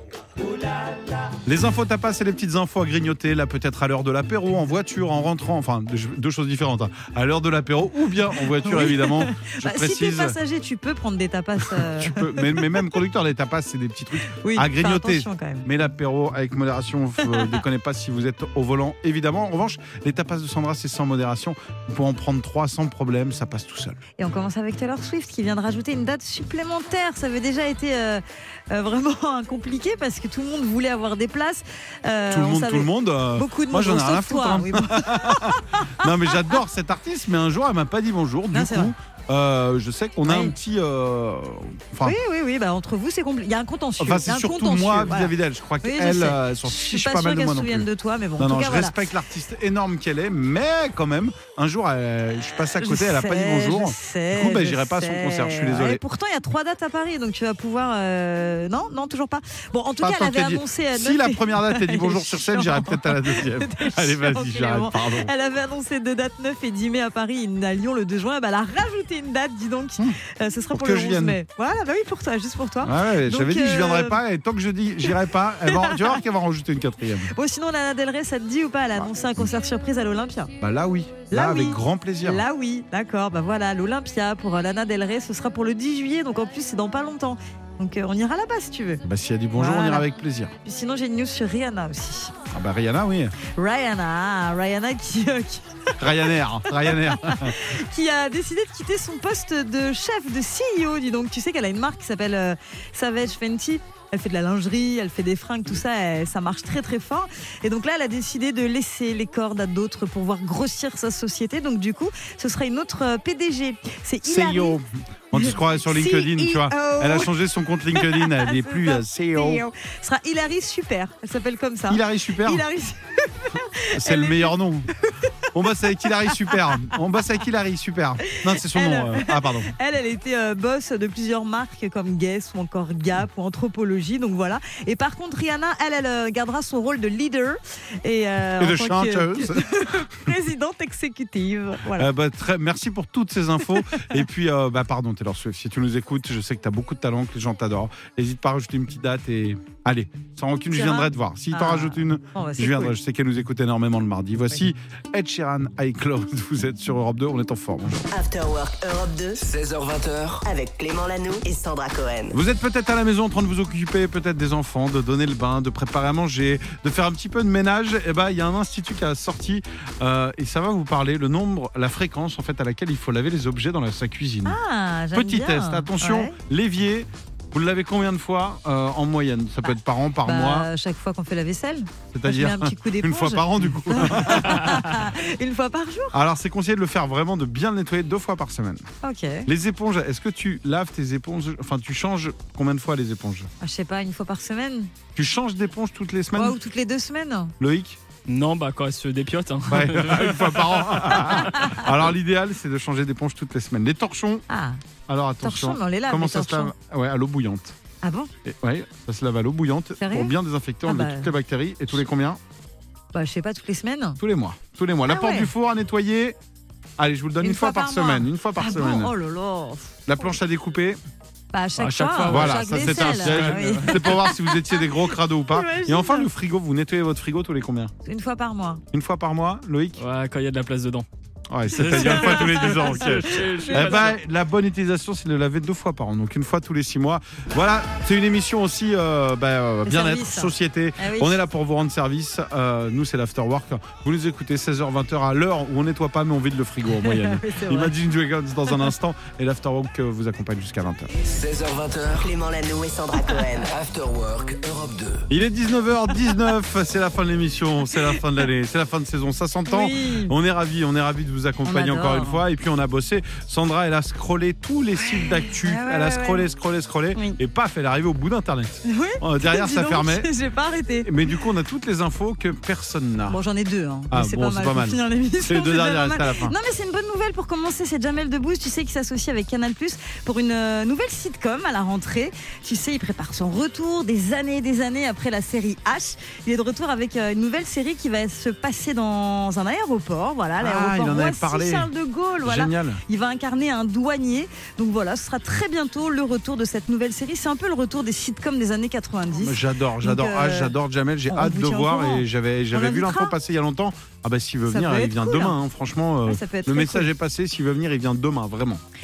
Les infos tapas et les petites infos à grignoter, là peut-être à l'heure de l'apéro, en voiture, en rentrant, enfin deux- deux choses différentes, hein. à l'heure de l'apéro ou bien en voiture Oui. évidemment, je Bah, si t'es précise. passager, tu peux prendre des tapas. euh, Tu peux, mais, mais même conducteur, les tapas, c'est des petits trucs. oui, à fais grignoter. attention quand même. Mais l'apéro avec modération, f- euh, ne déconnez pas si vous êtes au volant, évidemment. En revanche, les tapas de Sandra, c'est sans modération. Vous pouvez en prendre trois sans problème, ça passe tout seul. Et on commence avec Taylor Swift qui vient de rajouter une date supplémentaire. Ça avait déjà été euh, euh, vraiment hein, compliqué parce que tout le monde voulait avoir des places. Euh, tout le on monde, savait- tout le monde. euh, Beaucoup de moi, monde, j'en ai sauf rien à foutre, toi. hein. Oui, bon. Non, mais j'adore cette artiste, mais un jour, elle m'a pas dit bonjour. Du Non, c'est vrai. coup, euh, je sais qu'on a Oui. un petit. euh, Enfin, oui, oui, oui, bah, entre vous, c'est compliqué. Il y a un contentieux. enfin, Il y a c'est un surtout contentieux, moi voilà. vis-à-vis d'elle. Je crois Oui, je qu'elle sais. euh, s'en Je suis fiche pas, pas, sûre mal de qu'elle moi se non plus. souvienne de toi, mais bon, Non, en tout non, cas, je voilà. respecte l'artiste énorme qu'elle est, mais quand même, un jour, elle- je suis passé à Je côté, elle a pas dit sais, bonjour. je sais, Du coup, ben, je j'irai pas à son sais. concert, je suis désolé. Et pourtant, il y a trois dates à Paris, donc tu vas pouvoir. euh, Non, non, toujours pas. Bon, en tout Pas cas, tant elle qu'elle avait dit- annoncé. euh, Si neuf la et- première date, elle dit Elle est bonjour sur scène, j'irai chiante. peut-être à la deuxième. T'es Allez, chiant, vas-y, j'arrête, Clément. pardon. Elle avait annoncé deux dates, 9 et 10 mai à Paris, une à Lyon le 2 juin. Bah, elle a rajouté une date, dis donc. Euh, ce sera Hmm. Pour pour, que le je 11 vienne. mai. Voilà, bah oui, pour toi, juste pour toi. Ah Ouais, Donc, j'avais dit que je viendrais euh, pas, et tant que je dis j'irai pas, elle va- tu vas voir qu'elle va en rajouter une quatrième. Bon, sinon, Lana Del Rey, ça te dit ou pas Elle a annoncé un concert surprise à l'Olympia. Bah là, oui. Là, Là, oui. avec grand plaisir. Là, oui, d'accord. Bah voilà, l'Olympia pour euh, Lana Del Rey, ce sera pour le 10 juillet, donc en plus, c'est dans pas longtemps. Donc euh, on ira là-bas si tu veux. Bah, si elle dit bonjour, on Voilà. ira avec plaisir. Puis sinon, j'ai une news sur Rihanna aussi. Ah bah, Rihanna, oui. Rihanna, Rihanna qui, euh, qui- Ryanair, Ryanair. qui a décidé de quitter son poste de chef, de CEO, dis donc. Tu sais qu'elle a une marque qui s'appelle euh, Savage Fenty. Elle fait de la lingerie, elle fait des fringues, tout ça, elle- ça marche très très fort. Et donc là, elle a décidé de laisser les cordes à d'autres pour voir grossir sa société. Donc du coup, ce sera une autre euh, PDG. C'est E Hilary CEO. On se croirait E sur LinkedIn, tu vois. CEO. Elle a changé son compte LinkedIn, elle n'est plus euh, CEO. CEO. Ce sera Hilary Super. Elle s'appelle comme ça. Hilary Super, Hilary- c'est le meilleur nom. On bosse avec Hilary Super. On bosse avec Hilary Super. Non, c'est son Elle- nom. euh. Ah, pardon. Elle, elle était euh, boss de plusieurs marques comme Guess ou encore Gap ou Anthropologie. Donc voilà. Et par contre, Rihanna, elle, elle euh, gardera son rôle de leader et, euh, Et en de tant que- chanteuse. présidente exécutive. Voilà. Euh, bah, très- merci pour toutes ces infos. Et puis, euh, bah, pardon, Taylor Swift, si tu nous écoutes, je sais que tu as beaucoup de talent, que les gens t'adorent. N'hésite pas à rajouter une petite date et allez, sans rancune, je Tira. viendrai te voir. Si t'en Ah. rajoutes une, Bon, bah, c'est je viendrai. cool. Je sais qu'elle nous écoute énormément le mardi. Voici Ed Sheeran, iCloud. Vous êtes sur Europe 2, on est en forme. After Work Europe 2 16h20h, avec Clément Lanoux et Sandra Cohen. Vous êtes peut-être à la maison en train de vous occuper, peut-être des enfants, de donner le bain, de préparer à manger, de faire un petit peu de ménage. Et ben, il y a un institut qui a sorti euh, et ça va vous parler le nombre, la fréquence en fait à laquelle il faut laver les objets dans la- sa cuisine. Ah, j'aime Petit bien. test, attention, Ouais. l'évier, vous le lavez combien de fois euh, en moyenne Ça peut être par an, par Bah, mois, Chaque fois qu'on fait la vaisselle, je mets c'est-à-dire un petit coup d'éponge. une fois par an du coup. Une fois par jour. Alors c'est conseillé de le faire vraiment, de bien le nettoyer deux fois par semaine. Ok. Ah, Les éponges, est-ce que tu laves tes éponges Enfin, tu changes combien de fois les éponges Je sais pas, une fois par semaine. Tu changes d'éponge toutes les semaines, Ouais, ou toutes les deux semaines. Loïc Non, bah quand elle se dépiote. hein. Ouais, une fois par an. Alors l'idéal, c'est de changer d'éponge toutes les semaines. Les torchons, Ah, alors torchon, attention. mais on les lave. Comment les ça se torchons. lave Ouais, à l'eau bouillante. Ah bon Et ouais, ça se lave à l'eau bouillante Sérieux pour bien désinfecter, Ah enlever bah. toutes les bactéries. Et tous les combien Bah, je sais pas, toutes les semaines. Tous les mois. Tous les mois. La Ah porte ouais. du four à nettoyer. Allez, je vous le donne une, fois, par, mois. semaine. Une fois par ah bon semaine. oh là là. La planche à découper. Bah, à Ah, chaque, À chaque fois, fois, à voilà, chaque ça c'est un vaisselle. siège. Ah oui. C'est pour voir si vous étiez des gros crados ou pas. J'imagine. Et enfin, le frigo. Vous nettoyez votre frigo tous les combien Une fois par mois. Une fois par mois, Loïc Ouais, quand il y a de la place dedans. Ouais, c'est-à-dire une fois tous les 10 ans. ok. Je- Eh ben, la bonne utilisation, c'est de le laver deux fois par an, donc une fois tous les six mois. Voilà, c'est une émission aussi euh, bah, euh, Les bien-être, services. société. Ah oui. On est là pour vous rendre service. Euh, nous, c'est l'afterwork. Vous nous écoutez 16h, 20h à l'heure où on nettoie pas, mais on vide le frigo en moyenne. Oui, c'est vrai. Imagine Dragons dans un instant et l'afterwork euh, vous accompagne jusqu'à 20h. 16h20h, Clément Lano et Sandra Cohen. After Work Europe 2. Il est 19h19, c'est la fin de l'émission, c'est la fin de l'année, c'est la fin de saison, ça s'entend. Oui. On est ravis, on est ravis de vous accompagner On adore. encore une fois. Et puis on a bossé. Sandra, elle a scrollé tous les sites d'actu. Ah ouais, elle a ouais, scrollé, scrollé, scrollé. Oui. Et paf, elle est arrivée au bout d'Internet. Oui. Euh, derrière, Dis ça donc, fermait. J'ai pas arrêté. Mais du coup, on a toutes les infos que personne n'a. Bon, j'en ai deux. hein. Ah, Mais c'est bon, pas c'est mal. pas pour mal. finir l'émission, C'est les deux pas dernières, mal. c'est à la fin. Non, mais c'est une bonne nouvelle pour commencer. C'est Jamel Debbouze, tu sais, qui s'associe avec Canal pour une euh, nouvelle sitcom à la rentrée. Tu sais, il prépare son retour des années et des années après la série H. Il est de retour avec euh, une nouvelle série qui va se passer dans un aéroport. Voilà, Ah, l'aéroport il en avait Roissy parlé. Charles de Gaulle. Voilà. Génial. Il va incarner un douanier. Donc voilà, ce sera très bientôt le retour de cette nouvelle série. C'est un peu le retour des sitcoms des années 90. Oh, J'adore, j'adore euh, H, j'adore Jamel, j'ai on hâte vous de tient au voir courant. et j'avais, j'avais vu l'invitera. l'info passer il y a longtemps. Ah bah s'il veut Ça venir, peut il être vient cool, demain, hein, franchement. Ouais, euh, ça peut être le très message est passé, s'il veut venir, il vient demain, vraiment.